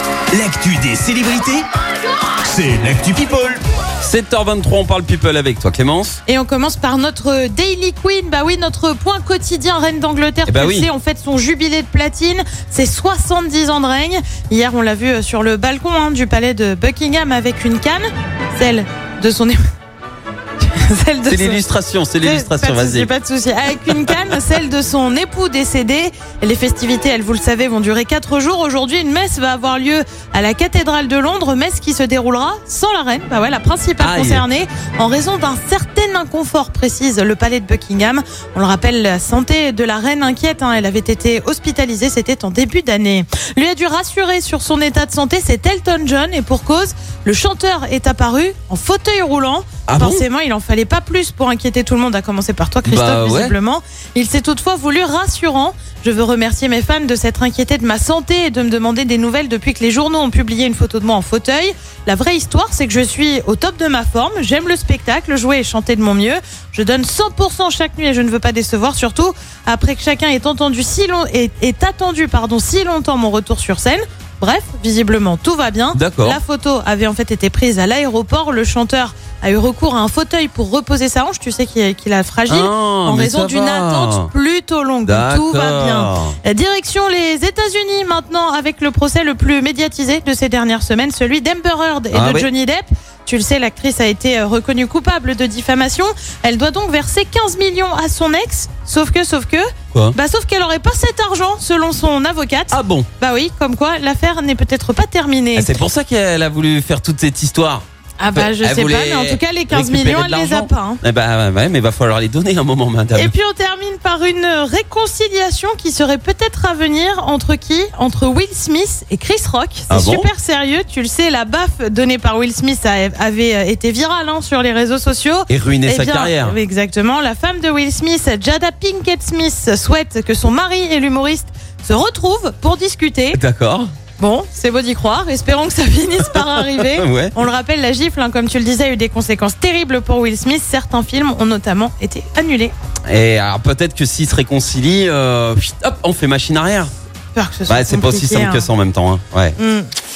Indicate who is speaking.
Speaker 1: L'actu des célébrités, c'est l'actu People.
Speaker 2: 7h23, on parle people avec toi Clémence.
Speaker 3: Et on commence par notre Daily Queen, bah oui, notre point quotidien reine d'Angleterre.
Speaker 2: Eh bah
Speaker 3: tu le
Speaker 2: oui.
Speaker 3: sais, on fête son jubilé de platine, ses 70 ans de règne. Hier, on l'a vu euh, sur le balcon hein, du palais de Buckingham avec une canne, celle de son... é- celle de
Speaker 2: C'est
Speaker 3: son-
Speaker 2: l'illustration, c'est l'illustration,
Speaker 3: pas de souci,
Speaker 2: vas-y.
Speaker 3: Pas de souci. Avec une canne, celle de son époux décédé. Les festivités, elles, vous le savez, vont durer quatre jours. Aujourd'hui, une messe va avoir lieu à la cathédrale de Londres. Messe qui se déroulera sans la reine, bah ouais, la principale
Speaker 2: Aïe.
Speaker 3: concernée, en raison d'un certain inconfort, précise le palais de Buckingham. On le rappelle, la santé de la reine inquiète. hein. Elle avait été hospitalisée, c'était en début d'année. Lui a dû rassurer sur son état de santé, c'est Elton John. Et pour cause, le chanteur est apparu en fauteuil roulant.
Speaker 2: Ah bon
Speaker 3: Forcément, il en fallait pas plus pour inquiéter tout le monde, à commencer par toi,
Speaker 2: Bah
Speaker 3: Christophe,
Speaker 2: ouais.
Speaker 3: visiblement. Il s'est toutefois voulu rassurant. Je veux remercier mes fans de s'être inquiétés de ma santé et de me demander des nouvelles depuis que les journaux ont publié une photo de moi en fauteuil. La vraie histoire, c'est que je suis au top de ma forme. J'aime le spectacle, jouer et chanter de mon mieux. Je donne 100% chaque nuit et je ne veux pas décevoir, surtout après que chacun ait entendu si long, ait- ait attendu, pardon, si longtemps mon retour sur scène. Bref, visiblement, tout va bien.
Speaker 2: D'accord.
Speaker 3: La photo avait en fait été prise à l'aéroport. Le chanteur a eu recours à un fauteuil pour reposer sa hanche. Tu sais qu'il qu'il a fragile.
Speaker 2: Ah,
Speaker 3: en raison d'une attente plutôt longue. Donc, Tout va bien. Direction les États-Unis maintenant avec le procès le plus médiatisé de ces dernières semaines, celui d'Amber Heard et
Speaker 2: Ah
Speaker 3: de
Speaker 2: oui.
Speaker 3: Johnny Depp. Tu le sais, l'actrice a été euh, reconnue coupable de diffamation. Elle doit donc verser 15 millions à son ex. Sauf que, sauf que,
Speaker 2: Quoi
Speaker 3: bah sauf qu'elle aurait pas cet argent selon son avocate.
Speaker 2: Ah bon
Speaker 3: Bah oui, comme quoi l'affaire n'est peut-être pas terminée.
Speaker 2: Ah, C'est pour ça qu'elle a voulu faire toute cette histoire.
Speaker 3: Ah bah je
Speaker 2: Elle
Speaker 3: sais pas,
Speaker 2: voulait
Speaker 3: mais en tout cas les 15
Speaker 2: récupérer
Speaker 3: millions,
Speaker 2: de
Speaker 3: elle les a
Speaker 2: l'argent.
Speaker 3: pas. hein.
Speaker 2: Eh ben ouais, mais il va falloir les donner un moment, madame.
Speaker 3: Et puis on termine par une réconciliation qui serait peut-être à venir entre qui Entre Will Smith et Chris Rock. C'est
Speaker 2: Ah bon
Speaker 3: super sérieux, tu le sais, la baffe donnée par Will Smith a- avait été virale hein, sur les réseaux sociaux.
Speaker 2: Et ruiner
Speaker 3: Eh
Speaker 2: sa
Speaker 3: bien,
Speaker 2: carrière.
Speaker 3: Exactement. La femme de Will Smith, Jada Pinkett Smith, souhaite que son mari et l'humoriste se retrouvent pour discuter.
Speaker 2: D'accord.
Speaker 3: Bon, c'est beau d'y croire. Espérons que ça finisse par arriver.
Speaker 2: Ouais.
Speaker 3: On le rappelle, la gifle, hein, comme tu le disais, a eu des conséquences terribles pour Will Smith. Certains films ont notamment été annulés.
Speaker 2: Et alors peut-être que s'ils se réconcilient, euh, pfft, hop, on fait machine arrière.
Speaker 3: Peur que ce soit
Speaker 2: Ouais, Bah, c'est pas aussi
Speaker 3: compliqué,
Speaker 2: simple que
Speaker 3: hein.
Speaker 2: ça en même temps. hein. Ouais.
Speaker 3: Mm.